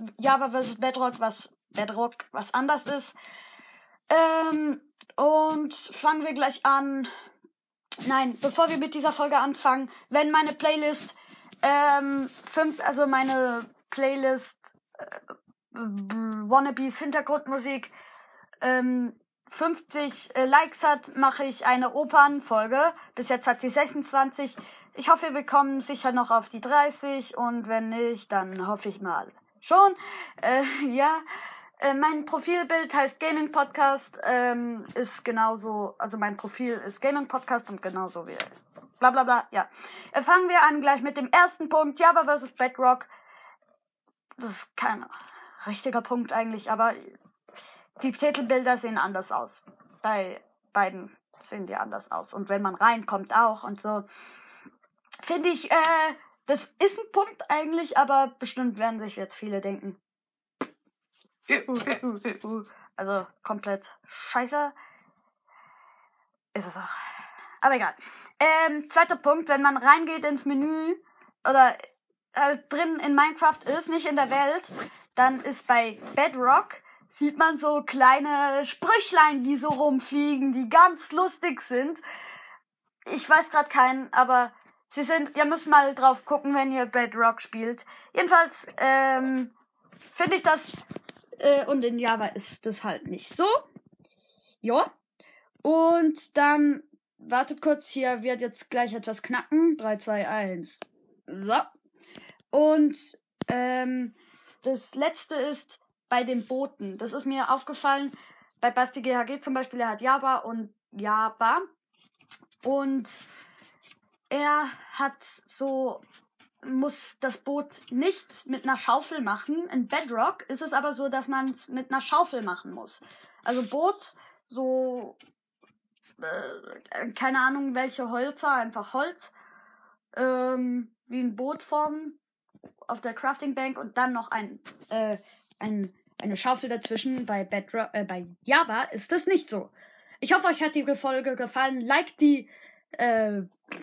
Java vs. Bedrock, was Bedrock was anders ist. Ähm, und fangen wir gleich an. Nein, bevor wir mit dieser Folge anfangen, wenn meine Playlist ähm, fünf, also meine Playlist äh, Wannabes Hintergrundmusik ähm, 50 äh, Likes hat, mache ich eine Opernfolge. Bis jetzt hat sie 26. Ich hoffe, wir kommen sicher noch auf die 30 und wenn nicht, dann hoffe ich mal schon. Äh, ja, äh, mein Profilbild heißt Gaming Podcast, ähm, ist genauso, also mein Profil ist Gaming Podcast und genauso wie bla bla bla, ja. Äh, fangen wir an gleich mit dem ersten Punkt, Java vs. Bedrock. Das ist kein richtiger Punkt eigentlich, aber die Titelbilder sehen anders aus. Bei beiden sehen die anders aus. Und wenn man reinkommt auch und so. Finde ich, äh, das ist ein Punkt eigentlich, aber bestimmt werden sich jetzt viele denken. Also komplett scheiße. Ist es auch. Aber egal. Ähm, zweiter Punkt, wenn man reingeht ins Menü oder halt drin in Minecraft ist, nicht in der Welt, dann ist bei Bedrock sieht man so kleine Sprüchlein, die so rumfliegen, die ganz lustig sind. Ich weiß gerade keinen, aber sie sind, ihr müsst mal drauf gucken, wenn ihr Bedrock spielt. Jedenfalls, ähm, finde ich das, äh, und in Java ist das halt nicht so. Ja. Und dann, wartet kurz, hier wird jetzt gleich etwas knacken. 3, 2, 1. So. Und, ähm, das letzte ist, bei den Booten. Das ist mir aufgefallen bei Basti GHG zum Beispiel. Er hat Java und Java. Und er hat so, muss das Boot nicht mit einer Schaufel machen. In Bedrock ist es aber so, dass man es mit einer Schaufel machen muss. Also Boot, so, äh, keine Ahnung welche Holzer, einfach Holz, ähm, wie ein Bootform auf der Crafting Bank und dann noch ein, äh, ein eine Schaufel dazwischen. Bei, Bedrock, äh, bei Java ist das nicht so. Ich hoffe, euch hat die Folge gefallen. Like die, äh,